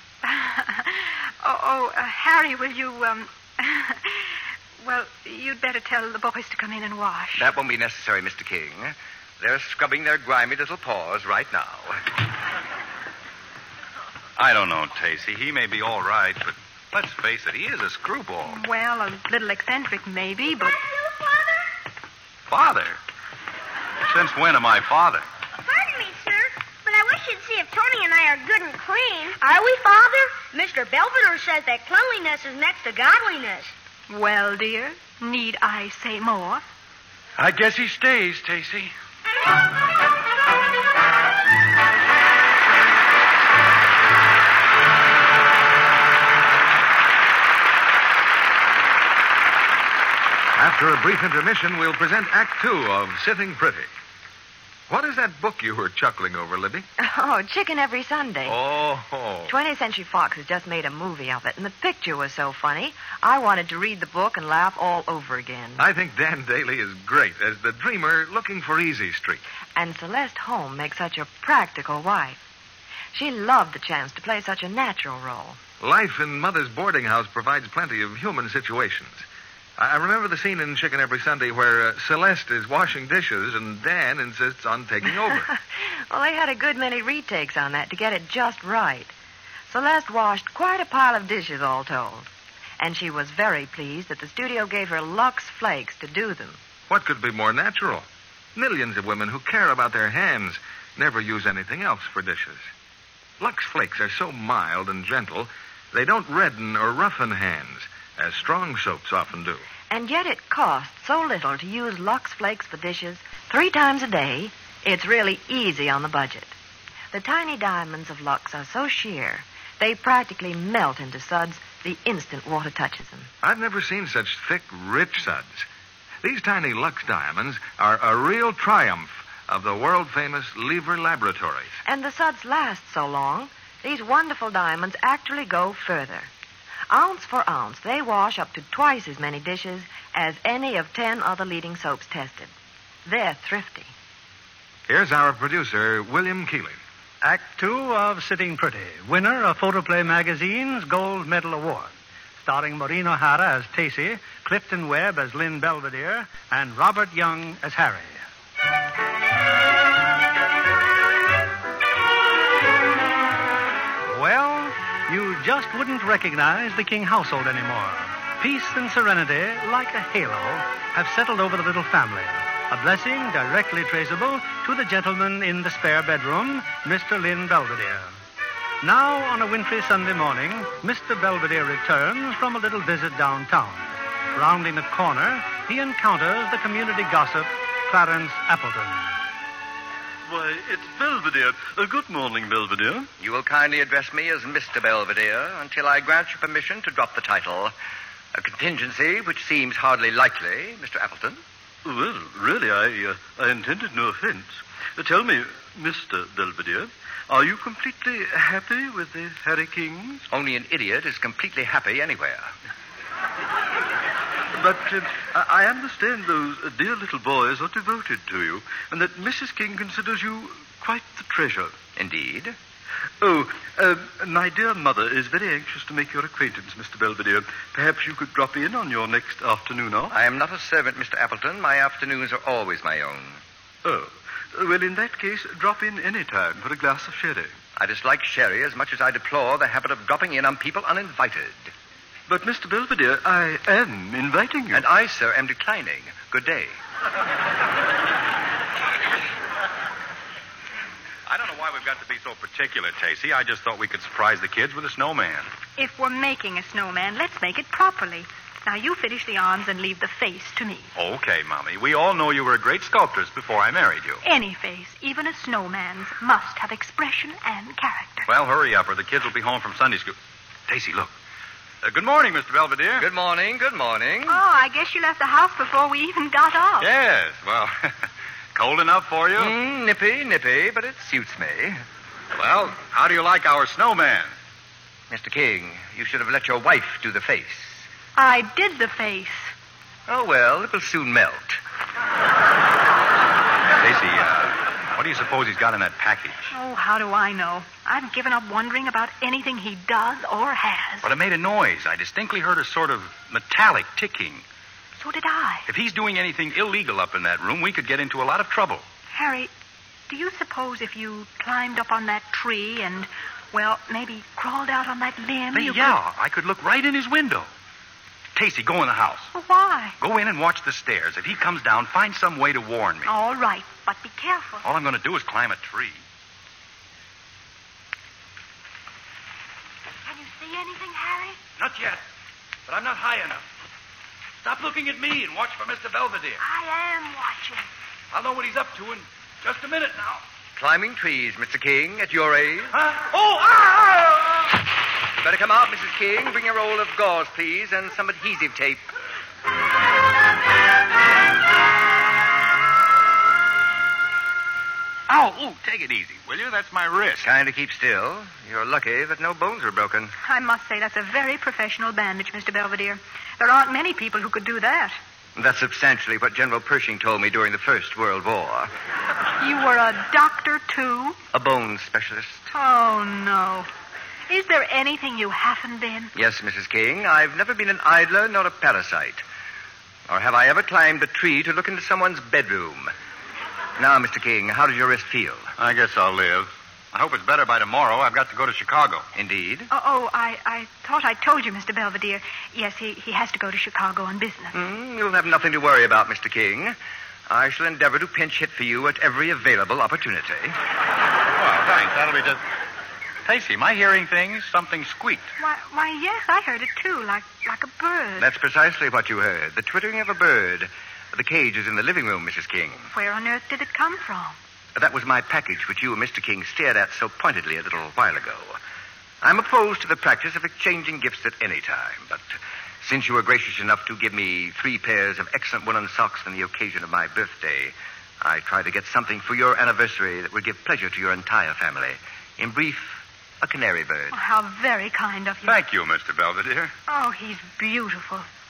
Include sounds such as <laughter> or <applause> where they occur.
oh, oh uh, Harry, will you, um... <laughs> well, you'd better tell the boys to come in and wash. That won't be necessary, Mr. King. They're scrubbing their grimy little paws right now. I don't know, Tacy. He may be all right, but let's face it, he is a screwball. Well, a little eccentric, maybe, but. Father? Since when am I father? Pardon me, sir, but I wish you'd see if Tony and I are good and clean. Are we, Father? Mr. Belvedere says that cleanliness is next to godliness. Well, dear, need I say more? I guess he stays, Tacy. After a brief intermission, we'll present Act Two of Sitting Pretty. What is that book you were chuckling over, Libby? <laughs> Oh, Chicken Every Sunday. Oh. 20th Century Fox has just made a movie of it, and the picture was so funny. I wanted to read the book and laugh all over again. I think Dan Daly is great as the dreamer looking for Easy Street. And Celeste Holm makes such a practical wife. She loved the chance to play such a natural role. Life in Mother's boarding house provides plenty of human situations. I I remember the scene in Chicken Every Sunday where uh, Celeste is washing dishes and Dan insists on taking over. Well, they had a good many retakes on that to get it just right. Celeste washed quite a pile of dishes, all told. And she was very pleased that the studio gave her Lux Flakes to do them. what could be more natural? Millions of women who care about their hands never use anything else for dishes. Lux flakes are so mild and gentle, they don't redden or roughen hands, as strong soaps often do. And yet it costs so little to use Lux Flakes for dishes three times a day, it's really easy on the budget. The tiny diamonds of Lux are so sheer, they practically melt into suds the instant water touches them. I've never seen such thick, rich suds. These tiny Lux diamonds are a real triumph of the world famous Lever Laboratories. And the suds last so long, these wonderful diamonds actually go further. Ounce for ounce, they wash up to twice as many dishes as any of ten other leading soaps tested. They're thrifty. Here's our producer, William Keeling. Act two of Sitting Pretty, winner of Photoplay Magazine's Gold Medal Award. Starring Maureen O'Hara as Tacy, Clifton Webb as Lynn Belvedere, and Robert Young as Harry. Well, you just wouldn't recognize the King household anymore. Peace and serenity, like a halo, have settled over the little family. A blessing directly traceable to the gentleman in the spare bedroom, Mr. Lynn Belvedere. Now, on a wintry Sunday morning, Mr. Belvedere returns from a little visit downtown. Rounding a corner, he encounters the community gossip, Clarence Appleton. Why, it's Belvedere. Uh, good morning, Belvedere. You will kindly address me as Mr. Belvedere until I grant you permission to drop the title. A contingency which seems hardly likely, Mr. Appleton. Well, really, I, uh, I intended no offense. Uh, tell me, Mr. Belvedere, are you completely happy with the Harry Kings? Only an idiot is completely happy anywhere. But uh, I I understand those uh, dear little boys are devoted to you, and that Mrs. King considers you quite the treasure. Indeed. Oh, um, my dear mother is very anxious to make your acquaintance, Mr. Belvedere. Perhaps you could drop in on your next afternoon off. I am not a servant, Mr. Appleton. My afternoons are always my own. Oh, uh, well, in that case, drop in any time for a glass of sherry. I dislike sherry as much as I deplore the habit of dropping in on people uninvited. But, Mr. Belvedere, I am inviting you. And I, sir, am declining. Good day. I don't know why we've got to be so particular, Tacy. I just thought we could surprise the kids with a snowman. If we're making a snowman, let's make it properly. Now, you finish the arms and leave the face to me. Okay, Mommy. We all know you were a great sculptress before I married you. Any face, even a snowman's, must have expression and character. Well, hurry up, or the kids will be home from Sunday school. Tacy, look. Uh, good morning, Mr. Belvedere. Good morning, good morning. Oh, I guess you left the house before we even got off. Yes, <laughs> well, cold enough for you? Mm, nippy, nippy, but it suits me. Well, how do you like our snowman? Mr. King, you should have let your wife do the face. I did the face. Oh, well, it will soon melt. Stacy, uh, what do you suppose he's got in that package? Oh, how do I know? I've given up wondering about anything he does or has. But it made a noise. I distinctly heard a sort of metallic ticking. So did I. If he's doing anything illegal up in that room, we could get into a lot of trouble. Harry, do you suppose if you climbed up on that tree and Well, maybe crawled out on that limb. But you yeah, I could look right in his window. Casey, go in the house. Could... Why? Go in and watch the stairs. If he comes down, find some way to warn me. All right, but be careful. All I'm going to do is climb a tree. Can you see anything, Harry? Not yet, but I'm not high enough. Stop looking at me and watch for Mr. Belvedere. I am watching. I'll know what he's up to in just a minute now. Climbing trees, Mr. King, at your age. Huh? Oh, ah! You better come out, Mrs. King. Bring a roll of gauze, please, and some adhesive tape. Ow, ooh, take it easy, will you? That's my wrist. Trying to keep still. You're lucky that no bones were broken. I must say that's a very professional bandage, Mr. Belvedere. There aren't many people who could do that. That's substantially what General Pershing told me during the First World War. You were a doctor, too? A bone specialist. Oh, no. Is there anything you haven't been? Yes, Mrs. King, I've never been an idler nor a parasite. Or have I ever climbed a tree to look into someone's bedroom? Now, Mr. King, how does your wrist feel? I guess I'll live. I hope it's better by tomorrow. I've got to go to Chicago. Indeed. Oh, oh I, I thought I told you, Mr. Belvedere. Yes, he, he has to go to Chicago on business. Hmm, you'll have nothing to worry about, Mr. King. I shall endeavor to pinch hit for you at every available opportunity. Well, thanks. That'll be just. Casey, am I hearing things? Something squeaked. Why, why, yes, I heard it, too, like, like a bird. That's precisely what you heard the twittering of a bird. The cage is in the living room, Mrs. King. Where on earth did it come from? That was my package, which you and Mr. King stared at so pointedly a little while ago. I'm opposed to the practice of exchanging gifts at any time, but since you were gracious enough to give me three pairs of excellent woolen socks on the occasion of my birthday, I try to get something for your anniversary that will give pleasure to your entire family. In brief, a canary bird. Oh, how very kind of you. Thank you, Mr. Belvedere. Oh, he's beautiful.